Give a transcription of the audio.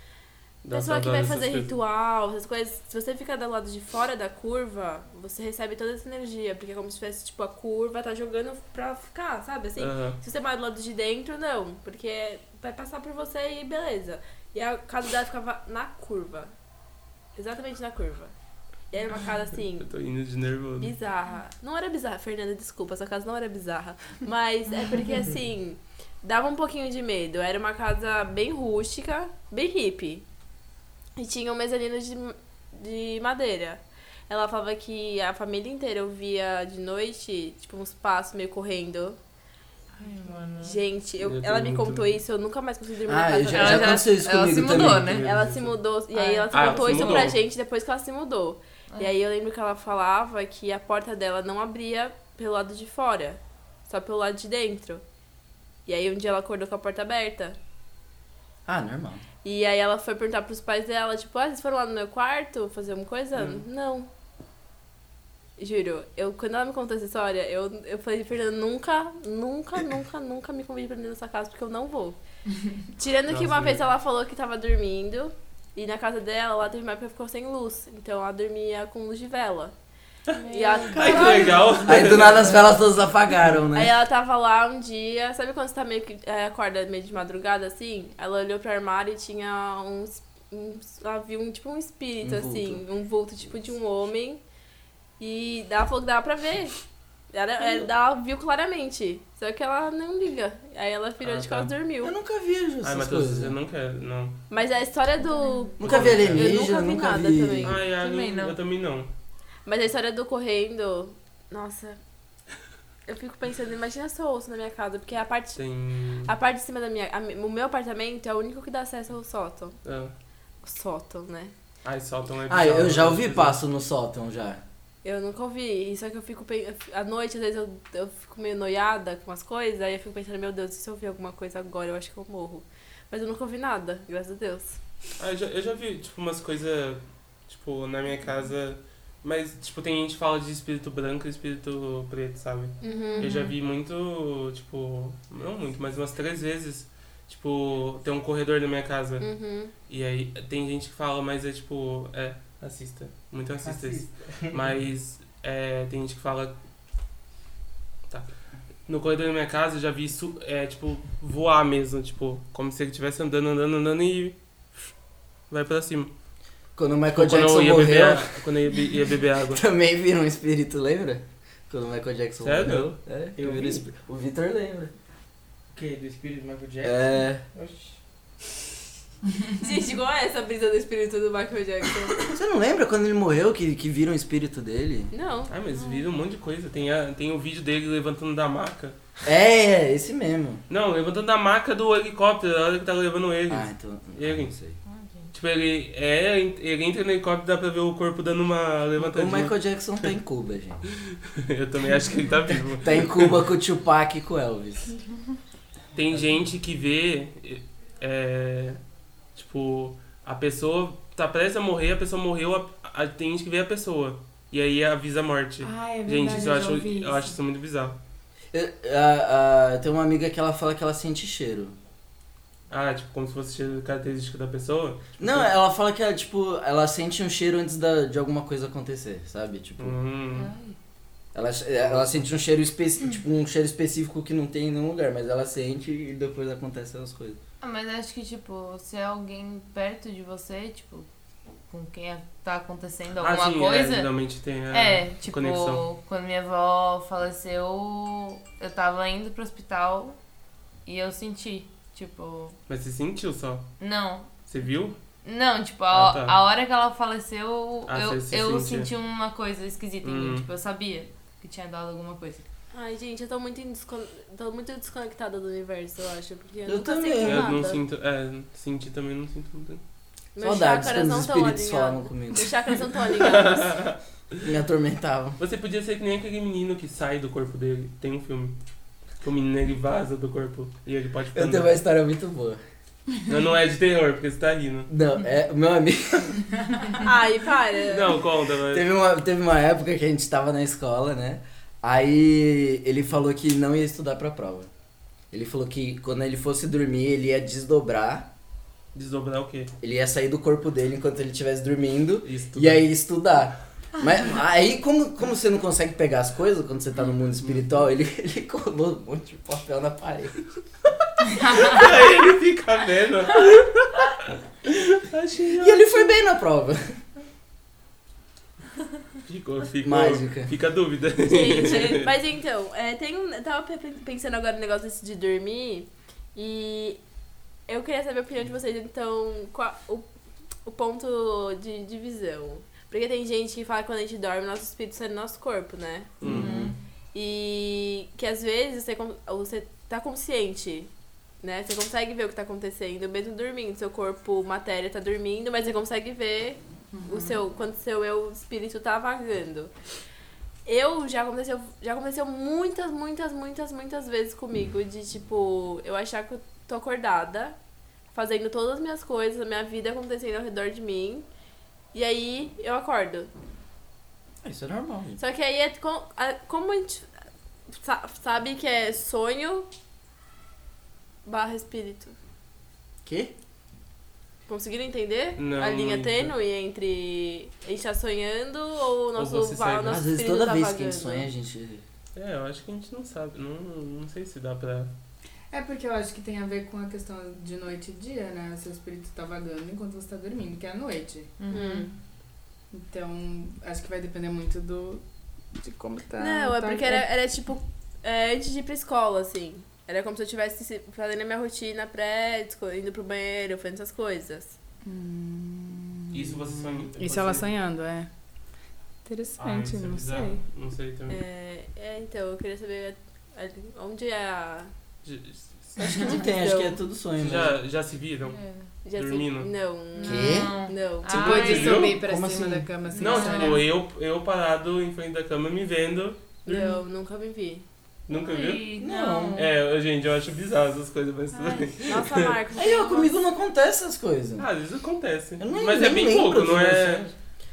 Dá Pessoa que saudade vai dessas fazer coisas. ritual, essas coisas. Se você ficar do lado de fora da curva, você recebe toda essa energia. Porque é como se tivesse, tipo, a curva tá jogando pra ficar, sabe? Assim. Aham. Se você vai do lado de dentro, não, porque vai passar por você e beleza. E a casa dela ficava na curva. Exatamente na curva. E era uma casa assim, Eu tô indo de nervoso. bizarra. Não era bizarra, Fernanda, desculpa, sua casa não era bizarra. Mas é porque assim, dava um pouquinho de medo. Era uma casa bem rústica, bem hippie. E tinha um mezanino de, de madeira. Ela falava que a família inteira ouvia de noite, tipo, uns passos meio correndo. Ai, mano. Gente, eu- Eu ela tenho me muito contou medo. isso, eu nunca mais consegui dormir na Ah, casa eu já, Ela já já- aconteceu isso ela comigo se também. mudou, né? Ela se mudou, e aí Ah, ela se É. ela contou se isso mudou. Ah. pra gente depois que ela se mudou. E aí eu lembro que ela falava que a porta dela não abria pelo lado de fora, só pelo lado de dentro. E aí um dia ela acordou com a porta aberta. Ah, normal. E aí ela foi perguntar pros pais dela, tipo, ah, vocês foram lá no meu quarto fazer alguma coisa? Não. Juro, eu, quando ela me contou essa história, eu, eu falei, Fernanda, nunca, nunca, nunca, nunca me convide pra dentro dessa casa, porque eu não vou. Tirando que Nossa, uma vez meu. ela falou que tava dormindo, e na casa dela, lá teve uma época que ficou sem luz, então ela dormia com luz de vela. E ela, Ai, que legal. Aí do nada as velas todas apagaram, né? Aí ela tava lá um dia, sabe quando você tá meio que é, acorda meio de madrugada assim? Ela olhou pro armário e tinha uns. uns- ela viu um, tipo um espírito, Um vulto. assim, um vulto tipo de um homem. E ela falou que dava pra ver. Ela, ela- ela viu claramente. Só que ela não liga. Aí ela virou Ah, de tá. costas e Eu dormiu. nunca vi essas Ai, coisas. né? Matheus, eu não quero, não. Mas a história do. Nunca vi alienígena, Eu nunca vi nada vi- também. Ai, ai, Também não. eu também não. Mas a história do correndo. Nossa. Eu fico pensando, imagina se eu ouço na minha casa, porque a parte Tem. A parte de cima da minha. a mi- o meu apartamento é o único que dá acesso ao sótão. Ah. Sótão, né? Ai, soltam é Ah, eu bizarro, já né? ouvi passo no sótão já. Eu nunca ouvi. e Só que eu fico. pen- À noite, às vezes, eu, eu fico meio noiada com as coisas. Aí eu fico pensando, meu Deus, e se eu ouvir alguma coisa agora, eu acho que eu morro. Mas eu nunca ouvi nada, graças a Deus. Ah, eu, já, eu já vi, tipo, umas coisas, tipo, na minha casa. Mas, tipo, tem gente que fala de espírito branco e espírito preto, sabe? Uhum. Eu já vi muito, tipo, não muito, mas umas três vezes. Tipo, tem um corredor na minha casa. Uhum. E aí tem gente que fala, mas é tipo, é, assista. Muito assista isso. Mas é, tem gente que fala. Tá. No corredor da minha casa eu já vi isso, é, tipo, voar mesmo, tipo, como se ele estivesse andando, andando, andando e. Vai pra cima. Quando o Michael Tipo, quando Jackson eu ia morreu, beber, a- quando eu ia, be- ia beber água. também vira um espírito, lembra? Quando o Michael Jackson Sério? morreu. É, Eu vira vi. espí- O Victor lembra. O quê? Do espírito do Michael Jackson? É. Oxi. Gente, igual é essa brisa do espírito do Michael Jackson. Você não lembra quando ele morreu que, que vira um espírito dele? Não. Ah, mas viram um monte de coisa. Tem, a, tem o vídeo dele levantando da maca. É, é, esse mesmo. Não, levantando da maca do helicóptero, a hora que tá levando ele. Ah, então. E aí? Não sei. Tipo, ele, é, ele entra no helicóptero dá pra ver o corpo dando uma O levantadinha. Michael Jackson tá em Cuba, gente. Eu também acho que ele tá vivo. Tá em Cuba com o Tupac e com o Elvis. Tem gente que vê, é, tipo, a pessoa tá prestes a morrer, a pessoa morreu, a- a- tem gente que vê a pessoa. E aí avisa a morte. Ah, é verdade. gente, isso eu, já acho, ouvi eu acho isso muito bizarro. Eu, a- a- eu tenho uma amiga que ela fala que ela sente cheiro. Ah, tipo, como se fosse cheiro característico da pessoa. Não, ela fala que ela, tipo, ela sente um cheiro antes da- de alguma coisa acontecer, sabe? Tipo, Hum, Ai. ela, ela sente um cheiro específico, tipo, um cheiro específico que não tem em nenhum lugar, mas ela sente e depois acontecem as coisas. Ah, mas acho que, tipo, se é alguém perto de você, tipo, com quem é- tá acontecendo ah, alguma sim, É, coisa. geralmente tem a É, tipo, conexão. quando minha avó faleceu, eu tava indo pro hospital e eu senti, tipo, Mas você sentiu só. não. Você viu? Não, tipo, a, Ah, tá. a hora que ela faleceu, Ah, eu, você se eu sentia. senti uma coisa esquisita em Hum. mim, tipo, eu sabia que tinha dado alguma coisa. Ai, gente, eu tô muito, em descon- tô muito desconectada do universo, eu acho. Porque eu, Eu nunca também. senti É, eu nada. não sinto. É, senti também, não sinto muito. Meus Saudades chakras quando não os estão espíritos falavam alinhados. comigo. Meus chakras não estão alinhados. Me atormentavam. Você podia ser que nem aquele menino que sai do corpo dele. Tem um filme. Que o menino ele vaza do corpo e ele pode ficar Eu tenho uma andando. história muito boa. Não, não é de terror, porque você tá rindo. Não, é, o meu amigo. Ai, É. para. Não, conta, mas. Teve uma, teve uma época que a gente tava na escola, né? Aí ele falou que não ia estudar pra prova. Ele falou que quando ele fosse dormir, ele ia desdobrar, Desdobrar o quê? ele ia sair do corpo dele enquanto ele estivesse dormindo Isso tudo. e aí estudar. Mas aí, como, como você não consegue pegar as coisas quando você tá no mundo espiritual, ele, ele colou um monte de papel na parede. Aí ele fica vendo. Achei. E ele foi bem na prova. Ficou, ficou. Mágica. Fica a dúvida. Gente, mas então, é, tem um, eu tava pe- pensando agora no negócio desse de dormir e eu queria saber a opinião de vocês, então, qual, o, o ponto de divisão. Porque tem gente que fala que quando a gente dorme, nosso espírito sai do nosso corpo, né? Hum. E que às vezes você, con- você tá consciente, né? Você consegue ver o que tá acontecendo, mesmo dormindo. Seu corpo, matéria, tá dormindo, mas você consegue ver o seu, quando seu eu espírito tá vagando. Eu já aconteceu, já aconteceu muitas, muitas, muitas, muitas vezes comigo de tipo, eu achar que eu tô acordada, fazendo todas as minhas coisas, a minha vida acontecendo ao redor de mim. E aí eu acordo. Isso é normal. Só que aí é com- a- como a gente sa- sabe que é sonho barra espírito. Que? Conseguiram entender Não, a linha não tênue entre a gente tá sonhando ou o nosso, você va- segue. nosso Às vezes espírito toda tá vez que a vagando? gente sonha, a gente. É, eu acho que a gente não sabe. Não, não sei se dá pra. É porque eu acho que tem a ver com a questão de noite e dia, né? O seu espírito tá vagando enquanto você tá dormindo, que é a noite. Hum. Uhum. Então, acho que vai depender muito do. de como tá. Não, é tá- porque era, era tipo é, antes de ir pra escola, assim. Era como se eu estivesse se- fazendo a minha rotina pré, desco- indo pro banheiro, fazendo essas coisas. Isso você sonha. Hum. Isso você- ela sonhando, é. Ah, Interessante, isso é não bizarro. sei. Não sei também. É, é, então, eu queria saber a- a- onde é a. Acho que não tem, acho que é tudo sonho Vocês mesmo. já, já se viram? já se- Dormindo. Não. Quê? Não. Não. Tipo, Ai, de viu? subir pra Como cima assim? da cama assim. Não, né? tipo, eu, eu parado em frente da cama me vendo. Não, nunca me vi. Nunca viu? Ai, Não. não. É, eu- gente, eu acho bizarro essas coisas, mas tudo bem. Nossa, Marcos. Aí, ó, nossa. comigo não acontece essas coisas. Ah, às vezes acontece. Eu nem- mas é nem bem pouco, lembro não de é. você.